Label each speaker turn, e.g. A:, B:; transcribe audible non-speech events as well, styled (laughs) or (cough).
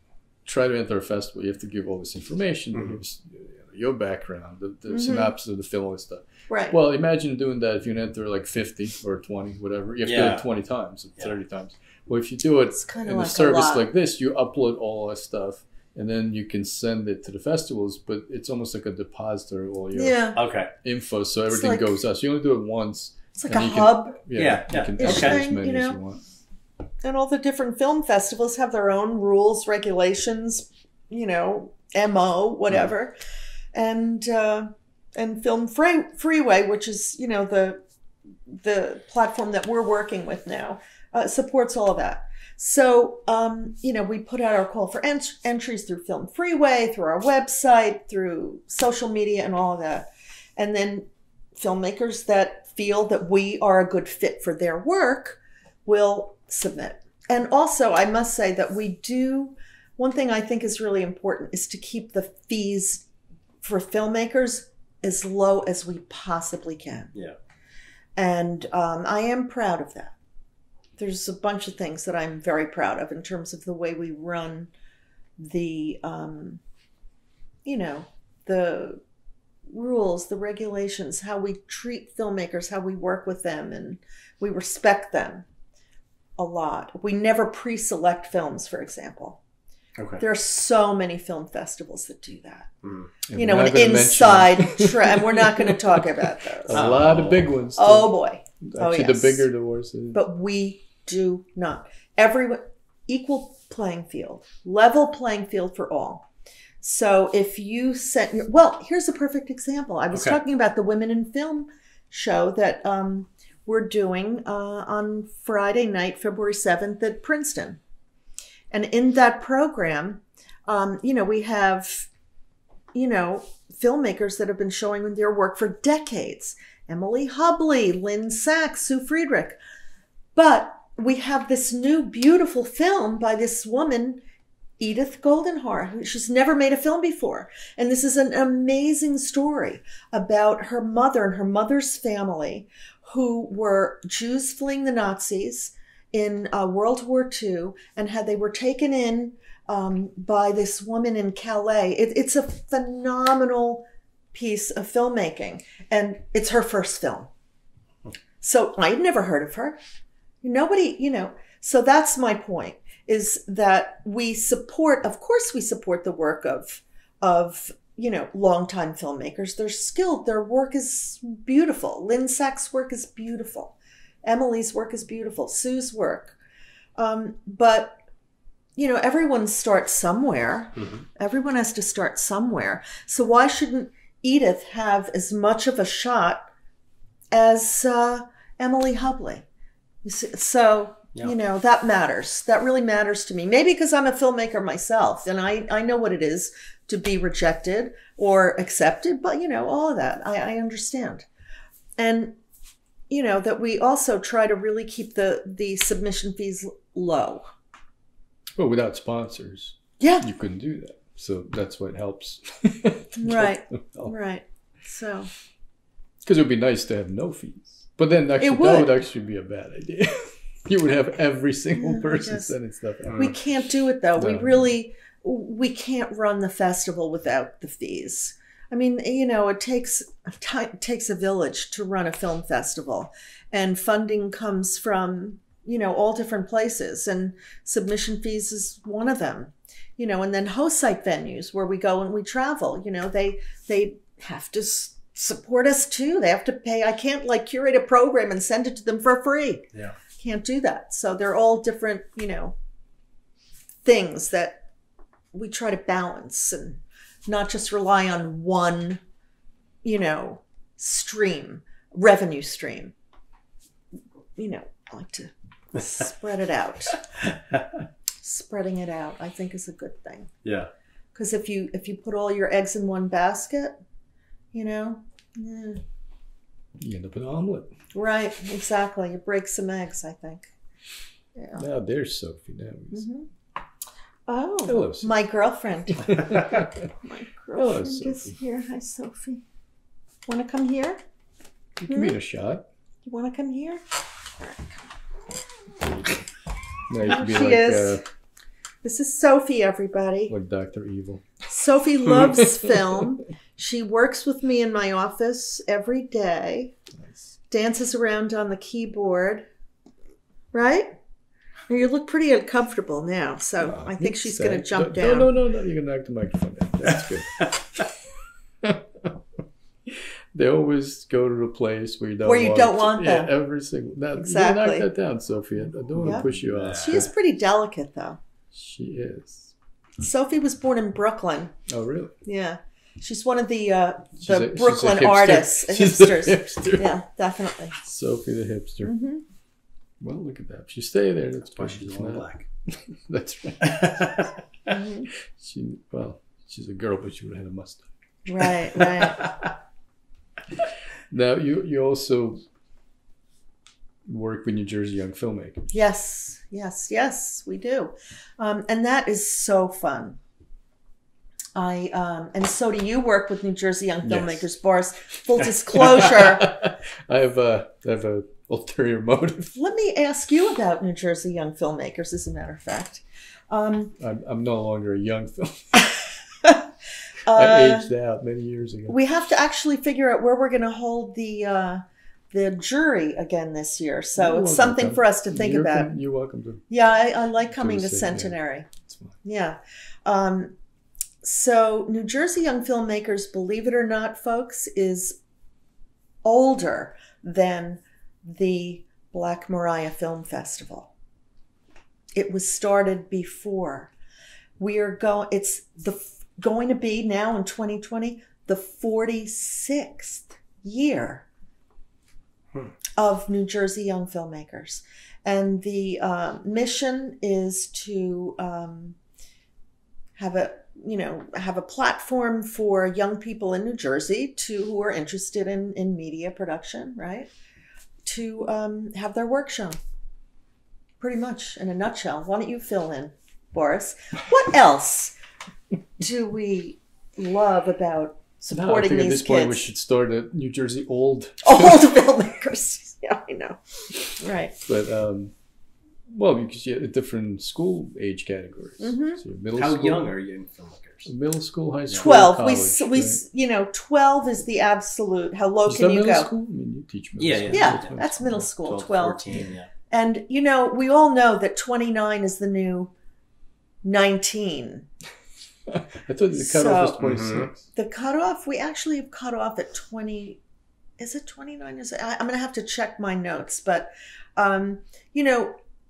A: try to enter a festival, you have to give all this information, Give, you know, your background, the, the
B: Mhm.
A: synopsis of the film and stuff.
B: Right.
A: Well, imagine doing that if you enter like 50 or 20, whatever. You have to do it 20 times,
C: Yeah.
A: 30 times. Well, if you do it
B: it's kind of
A: in
B: like
A: a service
B: lot.
A: like this, you upload all that stuff and then you can send it to the festivals, but it's almost like a depository of all your
B: yeah,
C: Okay.
A: info, so everything
B: like-
A: goes out. So you only do it once.
B: it's like a
A: you can-
B: hub.
A: Yeah,
C: Yeah,
A: you
C: yeah.
A: can
B: Ish
A: upload as many
B: you
A: as you want.
B: and all the different film festivals have their own rules, regulations, you know, mo whatever, and uh, and Film Free, Freeway, which is you know the the platform that we're working with now, uh, supports all of that. So um, you know, we put out our call for ent- entries through FilmFreeway, through our website, through social media, and all of that, and then filmmakers that feel that we are a good fit for their work will submit. And also, I must say that we do one thing I think is really important is to keep the fees for filmmakers as low as we possibly can.
C: Yeah.
B: And um, I am proud of that. There's a bunch of things that I'm very proud of in terms of the way we run the, um, you know, the rules, the regulations, how we treat filmmakers, how we work with them, and we respect them a lot. We never pre select films, for example.
C: Okay.
B: There are so many film festivals that do that.
C: Mm.
B: You know, an inside tra- and we're not going to talk about (laughs)
A: A
B: those.
C: Oh.
A: lot of big ones. too.
B: Oh boy. oh,
A: Actually,
B: yes.
A: the bigger the worse. it is.
B: But we do not. Everyone, equal playing field, level playing field for all. So if you sent your, well, here's a perfect example. I was
C: Okay.
B: talking about the Women in Film show that um, we're doing uh, on Friday night, February 7th at Princeton. And in that program, um, you know, we have, you know, filmmakers that have been showing their work for decades. Emily Hubley, Lynne Sachs, Su Friedrich. But we have this new beautiful film by this woman, Edith Goldenhar, she's never made a film before. And this is an amazing story about her mother and her mother's family who were Jews fleeing the Nazis in uh, World War II and had they were taken in um, by this woman in Calais. It, it's a phenomenal piece of filmmaking, and it's her first film. So I'd never heard of her. Nobody, you know. So that's my point: is that we support, of course, we support the work of of you know longtime filmmakers. They're skilled. Their work is beautiful. Lynne Sachs' work is beautiful. Emily's work is beautiful. Su's work, um, but you know, everyone starts somewhere.
C: Mhm.
B: Everyone has to start somewhere. So why shouldn't Edith have as much of a shot as uh, Emily Hubley? So
C: Yeah.
B: you know that matters. That really matters to me. Maybe because I'm a filmmaker myself, and I I know what it is to be rejected or accepted. But you know all of that, I, I understand. And you know that we also try to really keep the the submission fees low.
A: But without sponsors,
B: Yeah.
A: you couldn't do that. So that's what helps. (laughs)
B: Right. Right. So because
A: it would be nice to have no fees. But then actually,
B: It
A: that
B: would.
A: would actually be a bad idea. (laughs) you would have every single
B: Yeah,
A: person sending stuff out.
B: we can't do it though. We really we can't run the festival without the fees. I mean, you know, it takes ti takes a village to run a film festival, and funding comes from you know all different places, and submission fees is one of them. You know, and then host site venues where we go and we travel. You know, they they have to support us too. They have to pay. I can't like curate a program and send it to them for free.
C: Yeah.
B: Can't do that. So they're all different. You know, things that we try to balance and not just rely on one, you know, stream, revenue stream. You know, I like to spread it out. (laughs) Spreading it out, I think, is a good thing.
C: yeah.
B: Because if you if you put all your eggs in one basket, you know, yeah,
A: You end up an omelet.
B: right, exactly. You break some eggs, I think. Yeah.
A: Now there's Sophie. Now he's-
B: hmm Oh,
A: Hello, Sophie.
B: my girlfriend. (laughs) My girlfriend is
A: Sophie.
B: here. Hi, Sophie. Want to come here?
A: You can be in a shot.
B: You want to come here?
A: Now you can be
B: She
A: like
B: is.
A: Uh,
B: This is Sophie, everybody.
A: Like Doctor Evil.
B: Sophie (laughs) loves film. She works with me in my office every day,
A: Nice.
B: dances around on the keyboard, right? You look pretty uncomfortable now, so
A: Uh,
B: I think she's going to jump
A: no,
B: down.
A: No, no, no, no. You're going can knock the microphone down. That's good. (laughs) they always go to the place where you don't
B: Where you
A: want
B: don't
A: to-
B: want
A: yeah, every single. Now,
B: Exactly.
A: Knock that down, Sophia. I don't want to push you off.
B: She is pretty delicate, though.
A: She is.
B: Sophie was born in Brooklyn.
A: Oh, really?
B: Yeah. She's one of the uh, the
A: a-
B: Brooklyn artists,
A: a
B: hipsters.
A: hipster.
B: Yeah, definitely.
A: Sophie the hipster.
B: hmm
A: Well, look at that. If you stay there, that's
C: Why she's all black. (laughs)
A: That's right.
B: hmm (laughs)
A: She well, she's a girl, but she would have had a mustache.
B: Right, right. (laughs)
A: Now you you also work with New Jersey Young Filmmakers.
B: Yes, yes, yes, we do. Um, and that is so fun. I um, and so do you work with New Jersey Young
A: Yes.
B: Filmmakers, Boris. Full (laughs) disclosure.
A: I have a I have a ulterior motive.
B: Let me ask you about New Jersey Young Filmmakers, as a matter of fact. Um,
A: I'm, I'm no longer a young film. (laughs)
B: uh,
A: I aged out many years ago.
B: we have to actually figure out where we're going to hold the uh, the jury again this year. So
A: You're
B: it's something for us to think
A: you're,
B: about.
A: com- You're welcome to.
B: Yeah, I, I like coming to
A: yeah.
B: Centenary.
A: Fine.
B: Yeah. Um, so, New Jersey Young Filmmakers, believe it or not, folks, is older than the Black Maria Film Festival. It was started before. We are going. It's the going to be now in 2020 the 46th year
C: Hmm.
B: of New Jersey Young Filmmakers, and the uh, mission is to um, have a you know have a platform for young people in New Jersey to who are interested in in media production, right? To um, have their work shown. Pretty much in a nutshell. Why don't you fill in, Boris? What (laughs) else do we love about supporting
A: No, I think at
B: these
A: this point we should start a New Jersey old.
B: Old (laughs) filmmakers. (laughs) Yeah, I know. Right.
A: But um, well, because you have different school age categories.
B: Mhm.
A: So middle
C: How
A: school,
C: young are young filmmakers?
A: Middle school, high school,
B: 12 we
A: college,
B: s we
A: right?
B: s you know 12 is the absolute how low
A: Is
B: can
A: that
B: you
A: middle
B: go
A: school? I mean, you teach middle
C: Yeah,
A: school.
C: yeah.
B: yeah that's middle school 12,
C: 14, yeah.
B: and you know we all know that 29 is the new 19 (laughs)
A: I thought the cutoff
B: So-
A: was 26.
B: the cutoff we actually have cut off at 20 is it 29 is it, I, i'm gonna have to check my notes but um you know